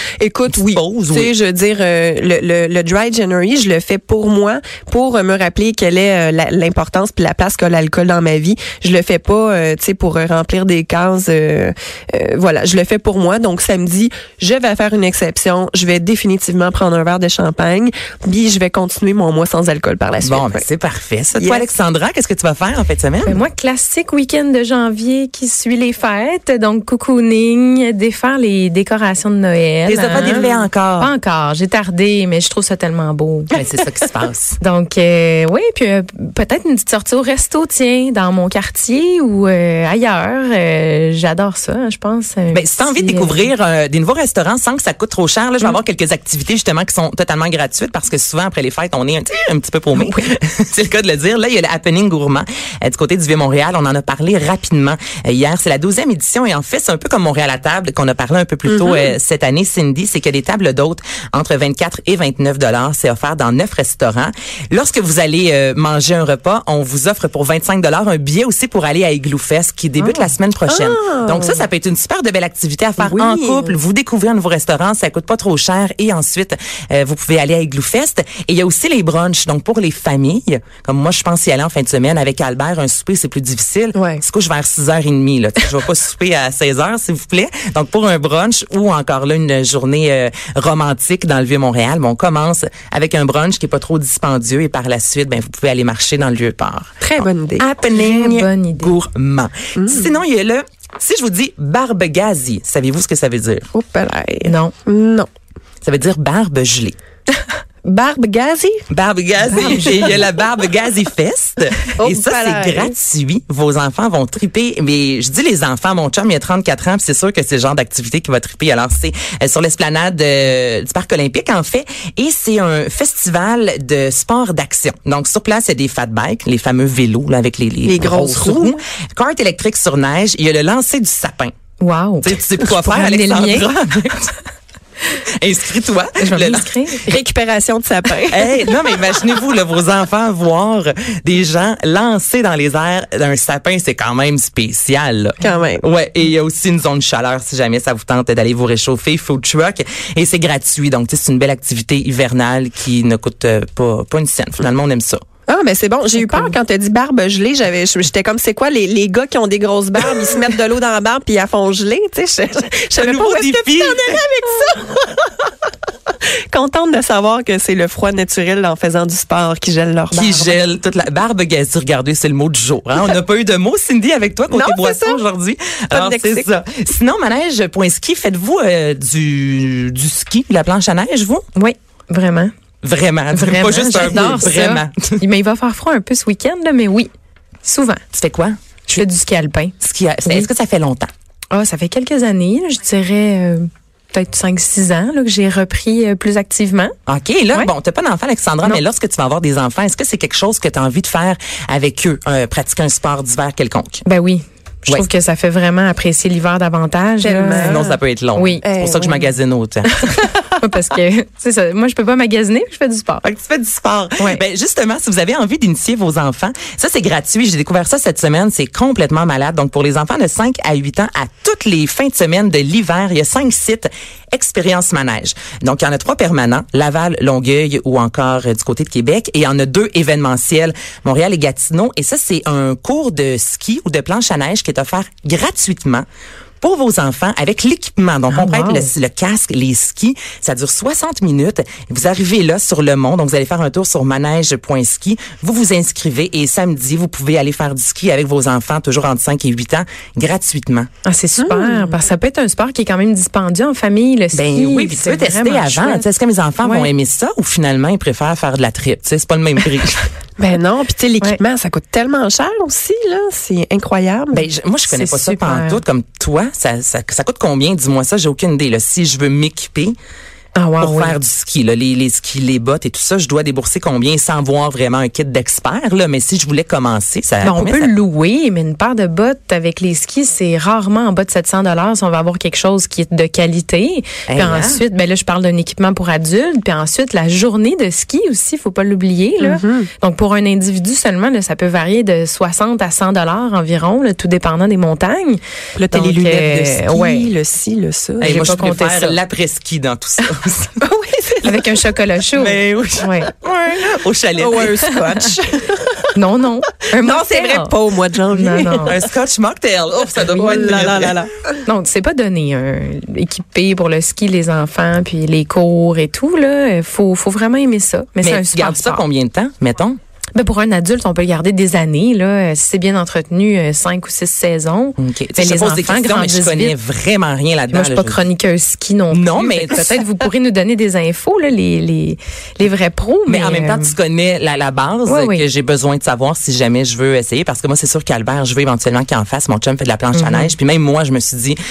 Écoute, Une petite oui. pause, Tu sais, oui. je veux dire, euh, le, le, le Dry January, je le fais pour moi, pour euh, me rappeler quelle est euh, la- l'importance puis la place qu'a l'alcool dans ma vie. Je le fais pas, euh, tu sais, pour euh, remplir des cases. euh, euh, voilà, je le fais pour moi. Donc samedi, je vais faire une exception. Je vais définitivement prendre un verre de champagne, puis je vais continuer mon mois sans alcool par la suite. Bon, ben, c'est parfait. Ça, Yes. toi, Alexandra, qu'est-ce que tu vas faire en fin de semaine? Ben, moi, classique week-end de janvier qui suit les fêtes. Donc, cocooning, défaire les décorations de Noël. Les as pas hein. défaits encore. Ah. Pas encore. J'ai tardé, mais je trouve ça tellement beau. Ben, c'est ça qui se passe. Donc, euh, oui, puis euh, peut-être une petite sortie au resto, tiens, dans mon quartier ou euh, ailleurs. Euh, J'adore ça, hein, je pense. Un Ben, si t'as envie de petit, euh, découvrir euh, des nouveaux restaurants sans que ça coûte trop cher, là, je vais avoir quelques activités justement qui sont totalement gratuites parce que souvent après les fêtes, on est un, petit- un petit peu paumé. c'est le cas de le dire. Là, il y a le Happening Gourmand euh, du côté du Vieux-Montréal. On en a parlé rapidement euh, hier. C'est la douzième édition et en fait, c'est un peu comme Montréal à table qu'on a parlé un peu plus tôt euh, cette année, Cindy. C'est que les tables d'hôtes entre 24 et 29 dollars, c'est offert dans neuf restaurants. Lorsque vous allez euh, manger un repas, on vous offre pour 25 dollars un billet aussi pour aller à Igloo Fest qui débute Oh. la semaine prochaine. Donc ça, ça peut être une super de belle activité à faire Oui. en couple. Vous découvrez un nouveau restaurant, ça coûte pas trop cher et ensuite euh, vous pouvez aller à Igloo Fest. Et il y a aussi les brunchs. Donc pour les familles, comme moi je pense y aller en fin de semaine avec Albert, un souper c'est plus difficile. Ouais. Tu te couches vers 6h30 là, Tu sais, je vais pas souper à 16h s'il vous plaît. Donc pour un brunch ou encore là une journée euh, romantique dans le vieux Montréal, bon, on commence avec un brunch qui est pas trop dispendieux et par la suite ben vous pouvez aller marcher dans le lieu port. Très bonne idée. Ah. Happening Très bonne idée. Mm. gourmand. Sinon, il y a le, si je vous dis barbegazi, savez-vous ce que ça veut dire? Oh. Oups, là, eh. Non. Non. Ça veut dire barbe gelée. Barbe gazée? Barbe gazi. Et il y a la Barbe Gazi Fest. Oh, et ça, c'est palais. gratuit. Vos enfants vont triper. Mais je dis les enfants, mon chum, il a 34 ans, puis c'est sûr que c'est le genre d'activité qui va triper. Alors, c'est euh, sur l'esplanade euh, du Parc olympique, en fait. Et c'est un festival de sport d'action. Donc, sur place, il y a des fat bikes, les fameux vélos là, avec les, Les grosses roues. Carte électrique sur neige. Il y a le lancer du sapin. Wow. Tu sais, tu sais pourquoi Je pourrais faire, amener le Alexandra. Inscris-toi. Je vais Le- m'inscrire. Récupération de sapin. Hey, non, mais imaginez-vous, là, vos enfants voir des gens lancer dans les airs d'un sapin, c'est quand même spécial. là. Quand même. Ouais, et il y a aussi une zone de chaleur si jamais ça vous tente d'aller vous réchauffer, food truck, et c'est gratuit. Donc, tu sais, c'est une belle activité hivernale qui ne coûte euh, pas, pas une scène. Finalement, on aime ça. Ah, ben c'est bon. J'ai eu peur quand t'as dit barbe gelée. J'avais, j'étais comme, c'est quoi les, les gars qui ont des grosses barbes, ils se mettent de l'eau dans la barbe puis ils la font geler. Tu sais, je, je, je savais pas nouveau où est-ce que défi. tu t'en allais avec ça. Contente de savoir que c'est le froid naturel en faisant du sport qui gèle leur barbe. Qui gèle toute la barbe gazée. Regardez, c'est le mot du jour. hein. On n'a pas eu de mot, Cindy, avec toi côté Non, c'est boisson ça. aujourd'hui. Pas de Alors c'est lexique. ça. Sinon, manège.ski, faites-vous euh, du du ski, de la planche à neige, vous Oui, vraiment. Vraiment, tu fais Vraiment. pas juste un peu, j'adore ça. vraiment. mais il va faire froid un peu ce week-end, là, mais oui, souvent. Tu fais quoi Je fais du ski alpin. Ski à- Oui. Est-ce que ça fait longtemps Ah, ça fait quelques années, là, je dirais euh, peut-être 5-6 ans là, que j'ai repris euh, plus activement. OK, là, Ouais. bon, t'as pas d'enfant, Alexandra, Non. mais lorsque tu vas avoir des enfants, est-ce que c'est quelque chose que tu as envie de faire avec eux, euh, pratiquer un sport d'hiver quelconque? Ben oui. Je Ouais. trouve que ça fait vraiment apprécier l'hiver davantage. là. Tellement. Sinon, ça peut être long. Euh, Oui. C'est pour ça que je magasine autant. parce que c'est ça. Moi, je peux pas magasiner, je fais du sport. Fait que tu fais du sport. Ouais. Ben, justement, si vous avez envie d'initier vos enfants, ça c'est gratuit. J'ai découvert ça cette semaine. C'est complètement malade. Donc pour les enfants de 5 à 8 ans, à toutes les fins de semaine de l'hiver, il y a cinq sites expérience manège. Donc il y en a trois permanents, Laval, Longueuil ou encore euh, du côté de Québec. Et il y en a deux événementiels, Montréal et Gatineau. Et ça c'est un cours de ski ou de planche à neige qui est offert gratuitement pour vos enfants avec l'équipement. Donc, on prête wow. le le, le casque, les skis. Ça dure 60 minutes. Vous arrivez là sur le mont, donc vous allez faire un tour sur manège.ski. Vous vous inscrivez et samedi, vous pouvez aller faire du ski avec vos enfants, toujours entre 5 et 8 ans, gratuitement. Ah, c'est super. Parce que ça peut être un sport qui est quand même dispendieux en famille, le Ben ski. oui, puis tu peux tester vraiment avant. chouette. Tu sais, Est-ce que mes enfants vont Ouais. aimer ça ou finalement ils préfèrent faire de la trip? Tu sais, C'est pas le même prix. Ben non, puis tu sais, l'équipement, ça coûte tellement cher aussi, là. C'est incroyable. Ben, je- moi, je connais C'est pas ça super. pendant tout. Comme toi, ça, ça, ça coûte combien? Dis-moi ça, j'ai aucune idée. Là. Si je veux m'équiper Ah, wow, pour oui. faire du ski, là, les, les skis, les bottes et tout ça, je dois débourser combien sans voir vraiment un kit d'expert? là. Mais si je voulais commencer, ça Ben, on combien peut ça- le louer, mais une paire de bottes avec les skis, c'est rarement en bas de 700 dollars si on va avoir quelque chose qui est de qualité. puis hein? ensuite, ben là, je parle d'un équipement pour adultes. Puis ensuite, la journée de ski aussi, faut pas l'oublier. là. Mm-hmm. Donc, pour un individu seulement, là, ça peut varier de 60 à 100 dollars environ, là, tout dépendant des montagnes. là, t'as les Donc, lunettes de euh, ski, ouais. le ci, le ça. Hey, j'ai moi, je pas compté préfère ça. l'après-ski dans tout ça. oui, c'est Avec un chocolat chaud. Mais Ben oui. Ouais. Au chalet. un scotch. Non, non. Un non, c'est vrai, mocktail. pas au mois de janvier. Non, non. Un scotch mocktail. Oh, ça doit Oh pas être là là laid. là là. Non, c'est pas donné euh, équipé pour le ski, les enfants, puis les cours et tout. Là, faut, faut vraiment aimer ça. Mais, c'est Mais un tu super gardes ça sport. combien de temps, mettons? Ben, pour un adulte, on peut le garder des années là, euh, si c'est bien entretenu, euh, cinq ou six saisons. Ok. Tu sais, Mais je les pose des questions, enfants mais je grandissent connais vite. vraiment rien Puis là-dedans. Moi, je suis là, pas chroniqueuse ski non plus. Non, mais- Fait que peut-être vous pourrez nous donner des infos là, les, les les vrais pros. Mais, euh, Mais en même temps, euh, tu connais la, la base Oui, oui. que j'ai besoin de savoir si jamais je veux essayer. Parce que moi, c'est sûr qu'Albert, je veux éventuellement qu'il en fasse. Mon chum fait de la planche Mhm. à neige. Puis même moi, je me suis dit,